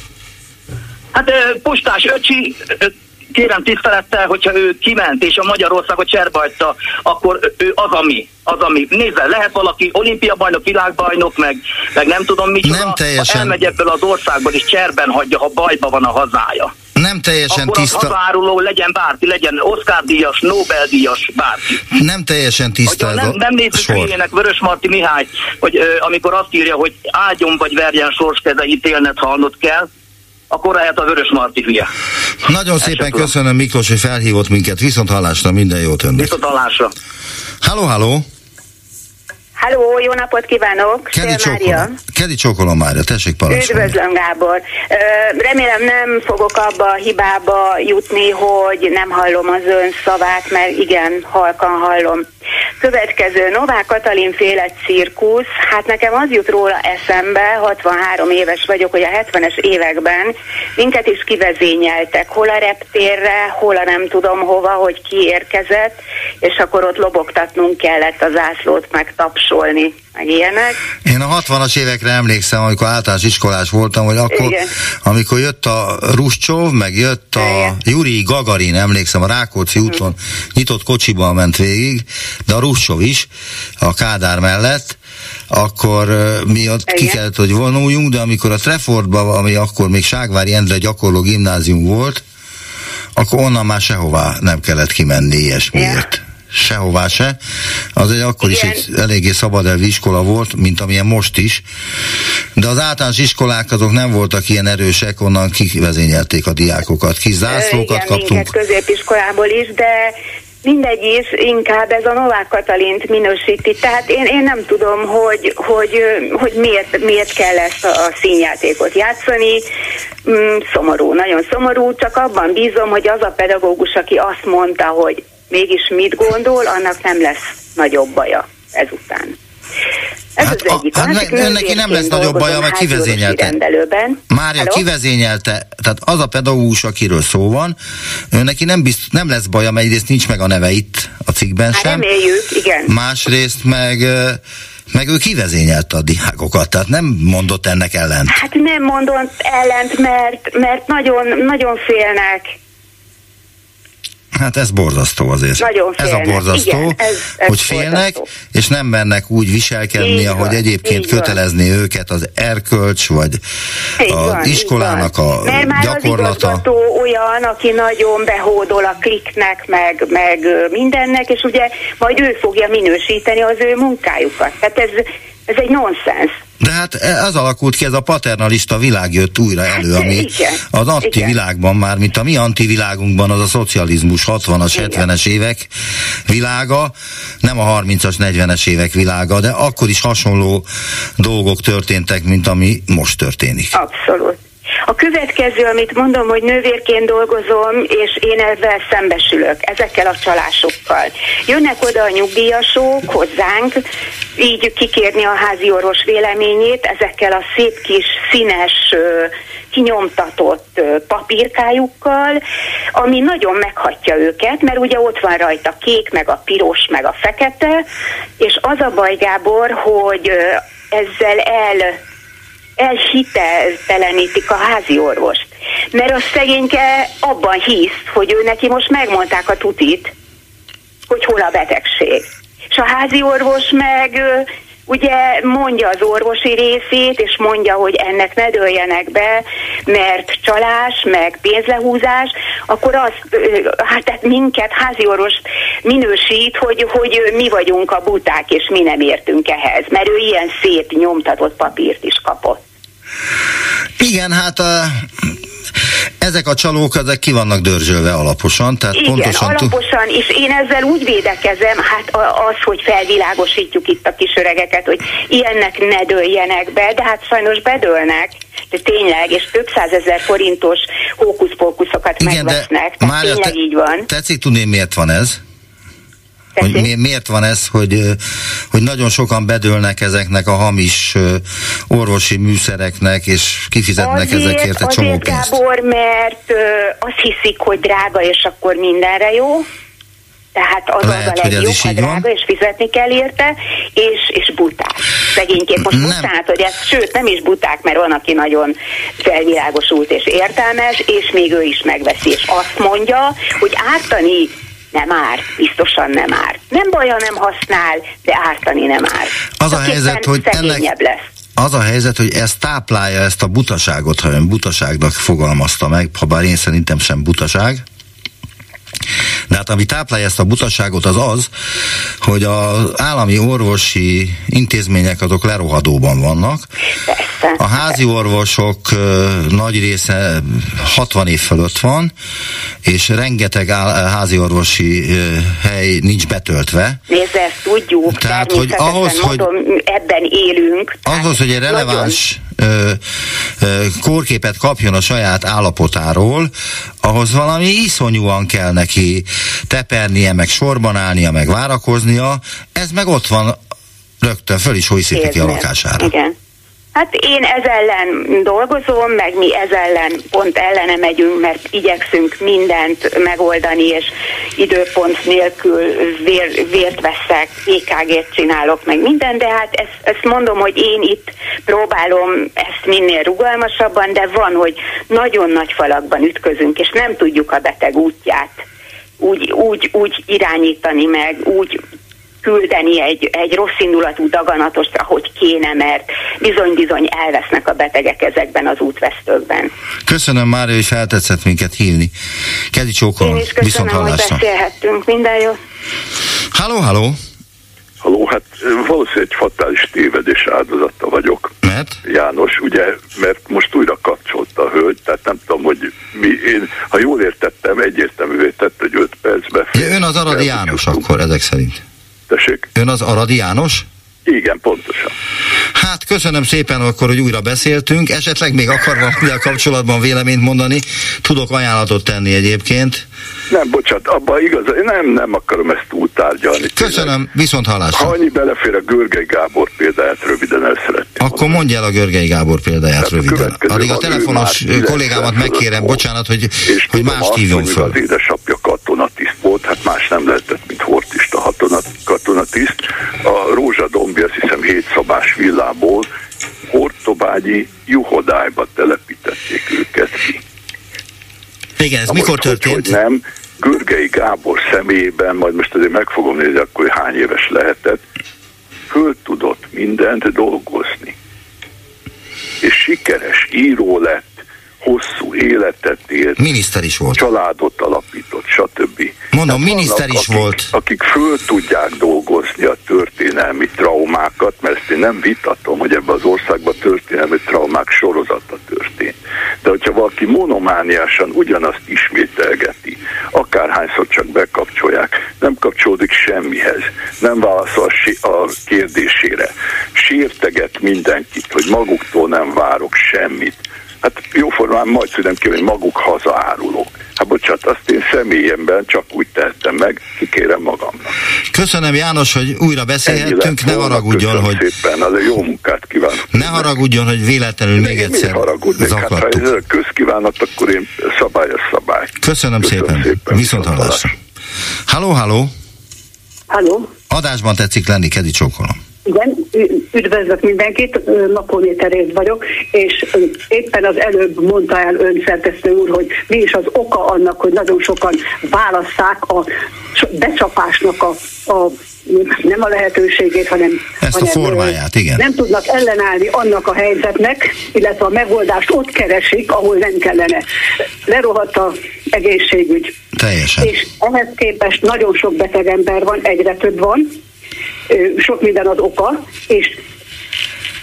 Hát Pustás öcsi, kérem tisztelettel, hogyha ő kiment és a Magyarországot cserbajta, akkor ő az, ami. Az, ami. Nézze, lehet valaki olimpia bajnok, világbajnok, meg, meg nem tudom mit. Nem teljesen. Ha elmegy ebből az országból, és cserben hagyja, ha bajba van a hazája. Nem teljesen akkor tiszta. Akkor hazáruló legyen bárki, legyen Oscar-díjas, Nobel-díjas, bárki. Nem teljesen tiszta nem, nem nézzük hülyének Vörös Marti Mihály, hogy ö, amikor azt írja, hogy áldjon vagy verjen sorskeze, ítélned halnod kell, akkor lehet a Vörös Marti hülye. Nagyon szépen köszönöm Miklós, hogy felhívott minket. Viszont hallásra, minden jót önnek. Viszont hallásra. Halló, halló. Halló, jó napot kívánok! Kedi csókolom. Kedi csókolom Mária, tessék parancsolni. Üdvözlöm, Gábor. Remélem nem fogok abba a hibába jutni, hogy nem hallom az ön szavát, mert igen, halkan hallom. Következő, Novák Katalin féle cirkusz, hát nekem az jut róla eszembe, 63 éves vagyok, hogy a 70-es években minket is kivezényeltek, hol a reptérre, hol a nem tudom hova, hogy ki érkezett, és akkor ott lobogtatnunk kellett az zászlót, meg tapsolni, meg ilyenek. Én a 60-as évekre emlékszem, amikor általános iskolás voltam, hogy akkor, Igen. amikor jött a Ruscsov, meg jött a Juri Gagarin, emlékszem, a Rákóczi úton nyitott kocsiban ment végig, de a Ruscsov is, a Kádár mellett, akkor mi ott ki Igen. kellett, hogy vonuljunk, de amikor a Trefordban, ami akkor még Ságvári Endre gyakorló gimnázium volt, akkor onnan már sehová nem kellett kimenni ilyesmiért. Sehová se. Az egy akkor is Igen. egy eléggé szabadelvi iskola volt, mint amilyen most is. De az általános iskolák azok nem voltak ilyen erősek, onnan kivezényelték a diákokat. Kis zászlókat Igen, kaptunk. minket középiskolából is, de mindegy is, inkább ez a Novák Katalint minősíti. Tehát én, én nem tudom, hogy, hogy, hogy miért, miért kell ezt a, a színjátékot játszani. Mm, szomorú, nagyon szomorú, csak abban bízom, hogy az a pedagógus, aki azt mondta, hogy mégis mit gondol, annak nem lesz nagyobb baja ezután. Ez hát, az egyik. A, hát ne, neki nem lesz nagyobb baja, mert kivezényelte. Mária Hello? kivezényelte, tehát az a pedagógus, akiről szó van, ő neki nem, bizt, nem lesz baja, mert egyrészt nincs meg a neve itt a cikkben hát sem. Reméljük, igen. Másrészt meg meg ő kivezényelte a diákokat, tehát nem mondott ennek ellent. Hát nem mondott ellent, mert, mert nagyon, nagyon félnek Hát ez borzasztó azért. Nagyon félnek. Ez a borzasztó, Igen, ez, ez hogy félnek, borzasztó. és nem mennek úgy viselkedni, így ahogy van, egyébként kötelezni van. őket az erkölcs, vagy így az van, iskolának a Mert már gyakorlata. Az olyan, aki nagyon behódol a kliknek, meg, meg mindennek, és ugye majd ő fogja minősíteni az ő munkájukat. Tehát ez, ez egy nonsens. De hát e, az alakult ki, ez a paternalista világ jött újra elő, ami igen, az antivilágban már, mint a mi antivilágunkban az a szocializmus 60-as, 70-es évek világa, nem a 30-as, 40-es évek világa, de akkor is hasonló dolgok történtek, mint ami most történik. Abszolút. A következő, amit mondom, hogy nővérként dolgozom, és én ezzel szembesülök, ezekkel a csalásokkal. Jönnek oda a nyugdíjasok hozzánk, így kikérni a házi orvos véleményét ezekkel a szép kis színes kinyomtatott papírkájukkal, ami nagyon meghatja őket, mert ugye ott van rajta kék, meg a piros, meg a fekete, és az a baj, Gábor, hogy ezzel el elhiteltelenítik a házi orvost. Mert a szegényke abban hisz, hogy ő neki most megmondták a tutit, hogy hol a betegség. És a házi orvos meg ugye mondja az orvosi részét, és mondja, hogy ennek ne dőljenek be, mert csalás, meg pénzlehúzás, akkor az, hát tehát minket házi orvos minősít, hogy, hogy mi vagyunk a buták, és mi nem értünk ehhez, mert ő ilyen szép nyomtatott papírt is kapott. Igen, hát a, ezek a csalók, ezek ki vannak dörzsölve alaposan, tehát Igen, pontosan... alaposan, és én ezzel úgy védekezem, hát az, hogy felvilágosítjuk itt a kisöregeket, hogy ilyennek ne dőljenek be, de hát sajnos bedőlnek de tényleg, és több százezer forintos hókuszpókuszokat megvesznek, tehát tényleg te, így van. Tetszik tudni, miért van ez? Hogy mi, miért van ez, hogy, hogy nagyon sokan bedőlnek ezeknek a hamis orvosi műszereknek, és kifizetnek azért, ezekért egy csomó pénzt? Gábor, mert azt hiszik, hogy drága, és akkor mindenre jó. Tehát az Lehet, az a legjobb, ha drága, van. és fizetni kell érte, és, és buták. Szegényként most nem. bocsánat, hogy ez, sőt, nem is buták, mert van, aki nagyon felvilágosult és értelmes, és még ő is megveszi, és azt mondja, hogy ártani nem ár, biztosan nem ár. Nem baj, ha nem használ, de ártani nem ár. Az a helyzet, hogy ennek, lesz. Az a helyzet, hogy ez táplálja ezt a butaságot, ha ön butaságnak fogalmazta meg, ha bár én szerintem sem butaság, de hát ami táplálja ezt a butaságot az az, hogy az állami orvosi intézmények azok lerohadóban vannak. A házi orvosok nagy része 60 év fölött van, és rengeteg házi orvosi hely nincs betöltve. Nézd, ezt tudjuk. Tehát, hogy ahhoz, mondom, hogy ebben élünk. Ahhoz, hogy egy releváns nagyon kórképet kapjon a saját állapotáról, ahhoz valami iszonyúan kell neki tepernie, meg sorban állnia, meg várakoznia, ez meg ott van rögtön, föl is ki a lakására. Igen. Hát én ez ellen dolgozom, meg mi ez ellen pont ellene megyünk, mert igyekszünk mindent megoldani, és időpont nélkül vér, vért veszek, EKG-t csinálok, meg minden, de hát ezt, ezt mondom, hogy én itt próbálom ezt minél rugalmasabban, de van, hogy nagyon nagy falakban ütközünk, és nem tudjuk a beteg útját úgy, úgy, úgy irányítani meg, úgy küldeni egy, egy rossz indulatú daganatost, ahogy kéne, mert bizony-bizony elvesznek a betegek ezekben az útvesztőkben. Köszönöm már, hogy feltetszett minket hívni. Kedi csókolom, Én is köszönöm, hogy beszélhettünk. Minden jó. Halló, halló! Halló, hát valószínűleg egy fatális tévedés áldozata vagyok. Mert? János, ugye, mert most újra kapcsolta a hölgy, tehát nem tudom, hogy mi, én, ha jól értettem, egyértelművé tett, hogy 5 percbe. Ön az Aradi János akkor ezek szerint. Tessék? Ön az Aradi János? Igen, pontosan. Hát köszönöm szépen akkor, hogy újra beszéltünk. Esetleg még akar valamivel kapcsolatban véleményt mondani. Tudok ajánlatot tenni egyébként. Nem, bocsánat, abban igaz, én nem, nem akarom ezt túltárgyalni. Köszönöm, tényleg. viszont hallásra. Ha annyi belefér a Görgei Gábor példáját röviden el szeretném. Akkor mondja el a Görgei Gábor példáját Tehát röviden. Addig a telefonos kollégámat megkérem, bocsánat, hogy, és hogy más hívjon föl. Az édesapja katonatiszt volt, hát más nem lehetett, hortista katonatiszt. A Rózsadombi, azt hiszem, hét szabás villából Hortobágyi juhodályba telepítették őket ki. Igen, ez Na mikor most, történt? Hogy, hogy nem, Görgei Gábor személyében, majd most azért meg fogom nézni, akkor hány éves lehetett, föl tudott mindent dolgozni. És sikeres író lett, hosszú életet élt. Miniszter is volt. Családot alapított, stb. Mondom, Tehát miniszter vannak, is akik, volt. Akik föl tudják dolgozni a történelmi traumákat, mert ezt én nem vitatom, hogy ebben az országban történelmi traumák sorozata történt. De hogyha valaki monomániásan ugyanazt ismételgeti, akárhányszor csak bekapcsolják, nem kapcsolódik semmihez, nem válaszol a kérdésére, sérteget mindenkit, hogy maguktól nem várok semmit, hát jóformán majd szülem ki, hogy maguk hazaárulók. Hát bocsánat, azt én személyemben csak úgy tettem meg, kikérem magamnak. Köszönöm János, hogy újra beszélhettünk, ne haragudjon, hogy... szépen, az jó munkát kívánok. Ne haragudjon, hogy véletlenül még egyszer zaklattuk. Hát, ha ez közkívánat, akkor én szabály a szabály. Köszönöm, Köszönöm szépen. szépen. Viszont hallásra. Halló, halló. Halló. Adásban tetszik lenni, Kedi Csókolom. Igen, üdvözlök mindenkit, Napolné Teréz vagyok, és éppen az előbb mondta el ön szerkesztő úr, hogy mi is az oka annak, hogy nagyon sokan válasszák a becsapásnak a, a nem a lehetőségét, hanem, Ezt hanem a formáját, igen. nem tudnak ellenállni annak a helyzetnek, illetve a megoldást ott keresik, ahol nem kellene. Lerohadt a egészségügy. Teljesen. És ehhez képest nagyon sok beteg ember van, egyre több van, sok minden az oka, és